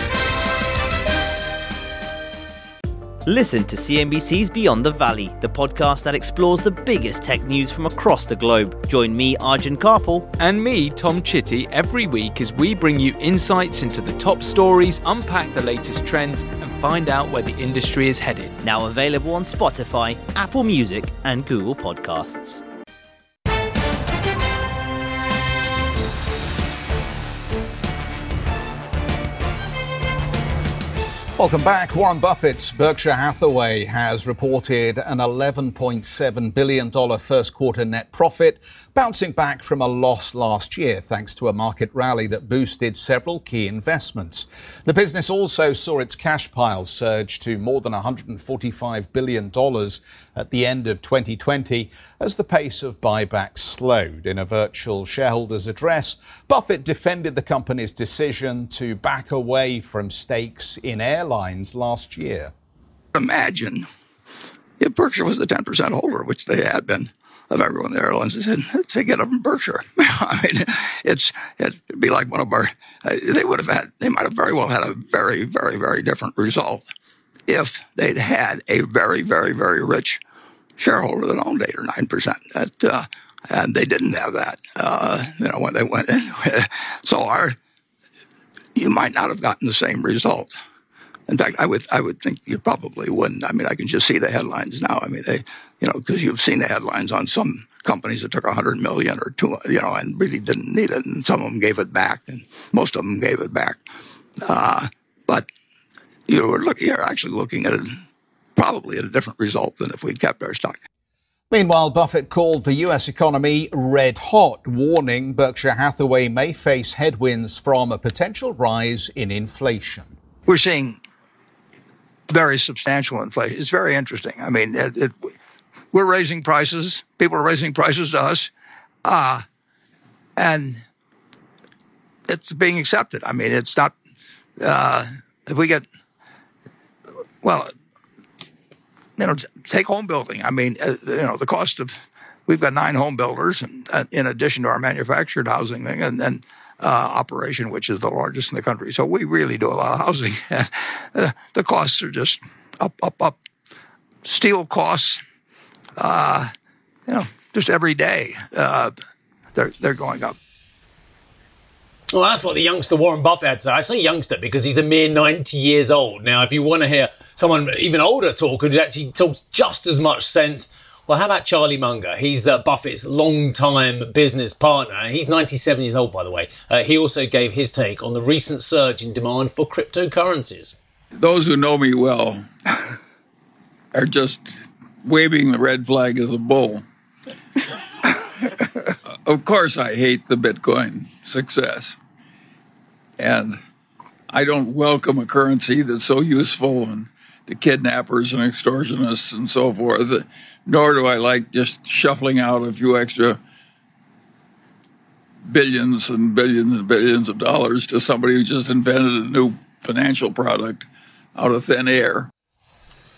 Listen to CNBC's Beyond the Valley, the podcast that explores the biggest tech news from across the globe. Join me, Arjun Kharpal. And me, Tom Chitty, every week as we bring you insights into the top stories, unpack the latest trends, and find out where the industry is headed. Now available on Spotify, Apple Music, and Google Podcasts. Welcome back. Warren Buffett's Berkshire Hathaway has reported an $11.7 billion first quarter net profit, bouncing back from a loss last year thanks to a market rally that boosted several key investments. The business also saw its cash pile surge to more than $145 billion at the end of 2020 as the pace of buybacks slowed. In a virtual shareholders address, Buffett defended the company's decision to back away from stakes in airlines last year. Imagine if Berkshire was the 10% holder, which they had been of everyone in the airlines. They said, take it up from Berkshire. I mean, it's, it'd be like one of our, uh, they would have had, they might have very well had a very, very, very different result if they'd had a very, very, very rich shareholder that owned eight or 9%. That, uh, and they didn't have that, uh, you know, when they went in. so our, you might not have gotten the same result. In fact, I would I would think you probably wouldn't. I mean, I can just see the headlines now. I mean, they, you know, because you've seen the headlines on some companies that took a hundred million or two, you know, and really didn't need it, and some of them gave it back, and most of them gave it back. Uh, but you were look, you're actually looking at a, probably at a different result than if we'd kept our stock. Meanwhile, Buffett called the US economy red hot, warning Berkshire Hathaway may face headwinds from a potential rise in inflation. We're seeing very substantial inflation. It's very interesting. I mean, it, it, we're raising prices. People are raising prices to us, uh, and it's being accepted. I mean, it's not. Uh, if we get well, you know, take home building. I mean, uh, you know, the cost of we've got nine home builders, and, uh, in addition to our manufactured housing thing, and then uh, operation, which is the largest in the country. So we really do a lot of housing. the costs are just up, up, up. Steel costs, uh, you know, just every day uh, they're they're going up. Well, that's what the youngster Warren Buffett say. I say youngster because he's a mere 90 years old. Now, if you want to hear someone even older talk who actually talks just as much sense, well, how about Charlie Munger? He's uh, Buffett's long-time business partner. He's 97 years old, by the way. Uh, he also gave his take on the recent surge in demand for cryptocurrencies. Those who know me well are just waving the red flag of the bull. of course, I hate the Bitcoin success. And I don't welcome a currency that's so useful and to kidnappers and extortionists and so forth, nor do I like just shuffling out a few extra billions and billions and billions of dollars to somebody who just invented a new financial product out of thin air.